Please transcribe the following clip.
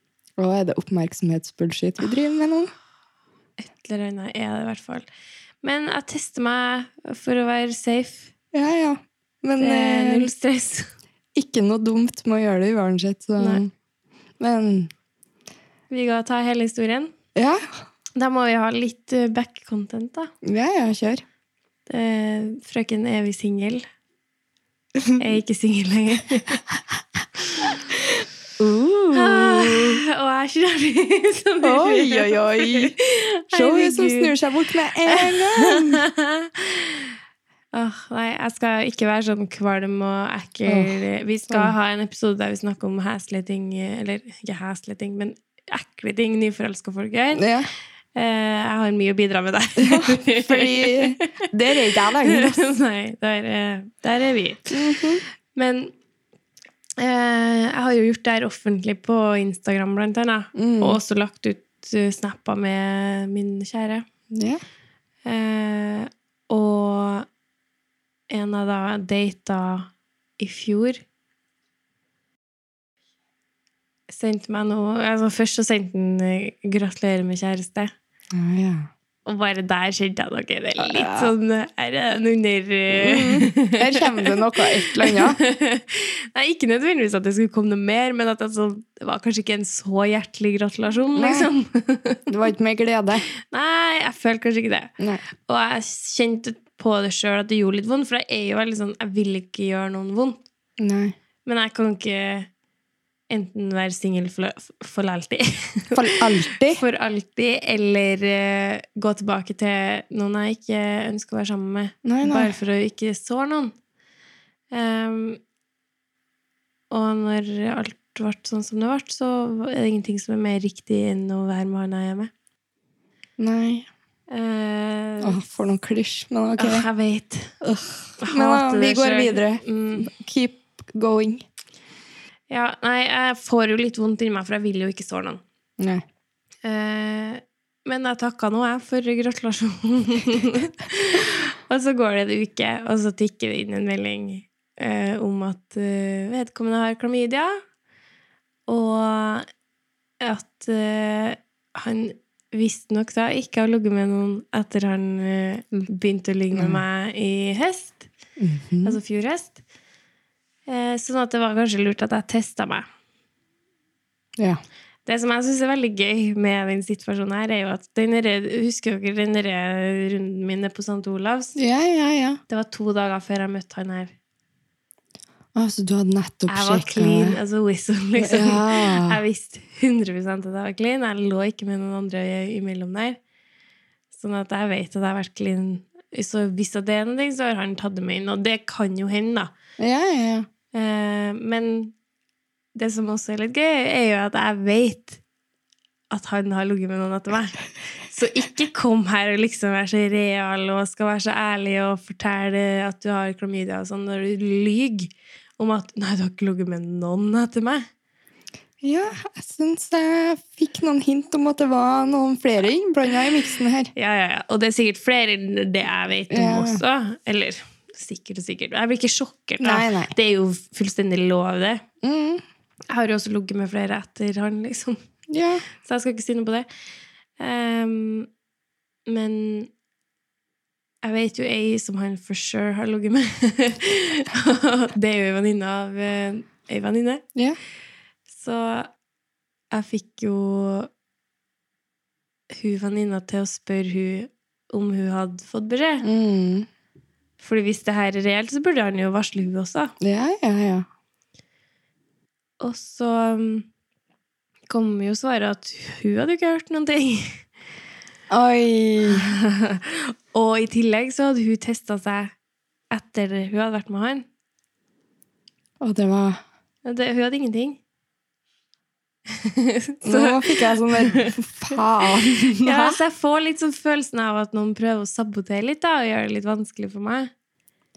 Å, er det oppmerksomhetsbullshit vi driver med nå? et eller annet er det i hvert fall. Men jeg tester meg for å være safe. Ja, ja. Men Det er eh, null stress. ikke noe dumt med å gjøre det uansett. Så. Nei. Men Vi kan ta hele historien. ja, Da må vi ha litt eh, back-content, da. ja, ja, kjør. Eh, frøken evig singel. Jeg er ikke singel lenger. Ah, og jeg er ikke jævlig sånn Oi, oi, oi! Se hun som snur seg bort med en gang! Åh, nei, jeg skal ikke være sånn kvalm og ekkel. Vi skal Åh. ha en episode der vi snakker om heslige ting Eller ikke heslige ting, men ekle ting nyforelska folk gjør. Ja, Eh, jeg har mye å bidra med der. fordi der er ikke jeg lenger. ass. Nei, der, er- der er vi. Mhm. Men eh, jeg har jo gjort det her offentlig på Instagram, blant annet. Mm. Og også lagt ut eh, snapper med min kjære. Ja. Eh, og en av da jeg data i fjor sendte meg noe altså Først så sendte han eh, 'gratulerer med kjæreste'. Ja, ja. Og bare der kjente jeg noe. Det er litt Ja. Mm, sånn Er det en under eh, Her kommer det noe et eller annet. Nei, ikke nødvendigvis at det skulle komme noe mer, men at det sånn- det var kanskje ikke en så hjertelig gratulasjon, Nei. liksom. Det var ikke med glede. Nei, jeg følte kanskje ikke det. Nei. Og jeg kjente på det sjøl at det gjorde litt vondt, for jeg er jo veldig sånn Jeg vil ikke gjøre noen vondt, Nei. men jeg kan ikke enten være singel for, for alltid For alltid. For alltid, eller eh, gå tilbake til noen jeg ikke ønsker å være sammen med, Nei, nei. bare for å ikke såre noen. Ehm, og når alt ble sånn som det ble, så er det ingenting som er mer riktig enn å være med han jeg er med. Nei. Eh, Åh, for noen klisj, men ok. ah, jeg vet. Jeg Men da, hater vi det går selv. videre. Mm. Keep going. Ja, nei, jeg får jo litt vondt inni meg, for jeg vil jo ikke såre noen. Nei. Eh, men jeg takka nå, jeg, for gratulasjonen. og så går det en uke, og så tikker det inn en melding eh, om at eh, vedkommende har klamydia, og at eh, han visstnok da ikke har ligget med noen etter han eh, begynte å ligge med meg i høst. altså fjor høst. Eh, sånn at det var kanskje lurt at jeg testa meg. Ja. Det som jeg syns er veldig gøy med den situasjonen her, er jo at den der- Husker dere den der runden min på St. Olavs? Ja, ja, ja. Det var to dager før jeg møtte han her. Altså, du hadde nettopp Jeg var sjekket clean as a whistle, liksom. Ja. Jeg visste 100 at jeg var clean. Jeg lå ikke med noen andre i- imellom der. Sånn at jeg vet at jeg har vært clean. Så hvis at det er noe, så har han tatt det med inn. Og det kan jo hende, da. Ja, ja, ja. Eh, men det som også er litt gøy, er jo at jeg vet at han har ligget med noen etter meg. Så ikke kom her og liksom være så real og skal være så ærlig og fortelle at du har klamydia og sånn, når du lyver om at 'nei, du har ikke ligget med noen etter meg'. Ja, jeg syns jeg fikk noen hint om at det var noen flere innblanda i miksen her. Ja, ja, ja. Og det er sikkert flere enn det jeg vet om Ja. også. Eller sikkert og sikkert. Jeg blir ikke sjokkert. da. Nei, nei. Det er jo fullstendig lov, det. Mm, Jeg har jo også ligget med flere etter han, liksom. ja. Så jeg skal ikke si noe på det. Ehm, men jeg vet jo ei som han for sure har ligget med. det er jo ei venninne av eh, ei venninne. Ja. Så jeg fikk jo hun venninna til å spørre hun om hun hadde fått beskjed. Mm. Fordi hvis det her er reelt, så burde han jo varsle hun også. ja, ja, ja. Og så mm, kom jo svaret at hun hadde jo ikke hørt noen ting. Oi! Og i tillegg så hadde hun testa seg etter hun hadde vært med han. Og det var Og Det, hun hadde ingenting. så, Nå fikk jeg sånn der Faen! ja, så jeg får litt sånn følelsen av at noen prøver å sabotere litt da, og gjøre det litt vanskelig for meg.